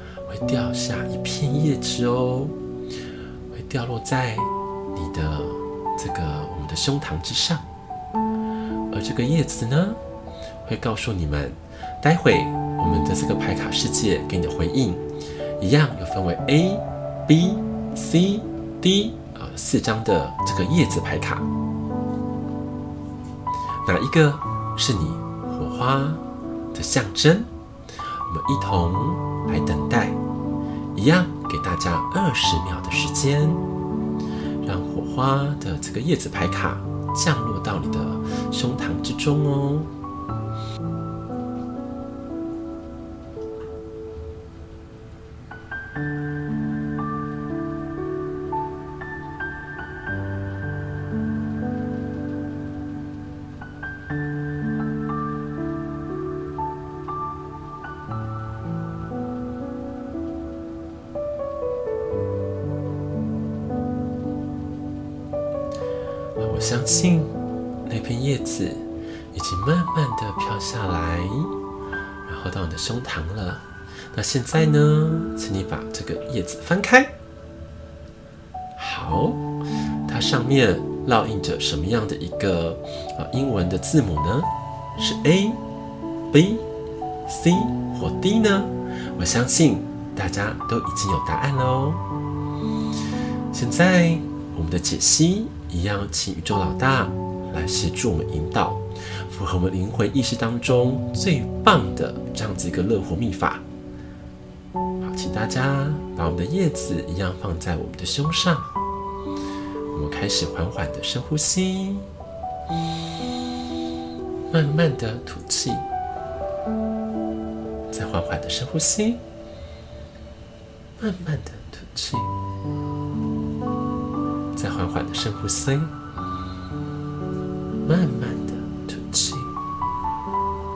会掉下一片叶子哦。会掉落在你的这个我们的胸膛之上，而这个叶子呢，会告诉你们，待会我们的这个牌卡世界给你的回应，一样有分为 A、B、C、D 啊、四张的这个叶子牌卡。哪一个是你火花的象征？我们一同来等待，一样给大家二十秒的时间，让火花的这个叶子牌卡降落到你的胸膛之中哦。我相信那片叶子已经慢慢的飘下来，然后到你的胸膛了。那现在呢，请你把这个叶子翻开。好，它上面烙印着什么样的一个呃英文的字母呢？是 A、B、C 或 D 呢？我相信大家都已经有答案了哦。现在我们的解析一样，请宇宙老大来协助我们引导，符合我们灵魂意识当中最棒的这样子一个乐活秘法。好，请大家把我们的叶子一样放在我们的胸上，我们开始缓缓的深呼吸，慢慢的吐气，再缓缓的深呼吸，慢慢的吐气。再缓缓的深呼吸，慢慢的吐气，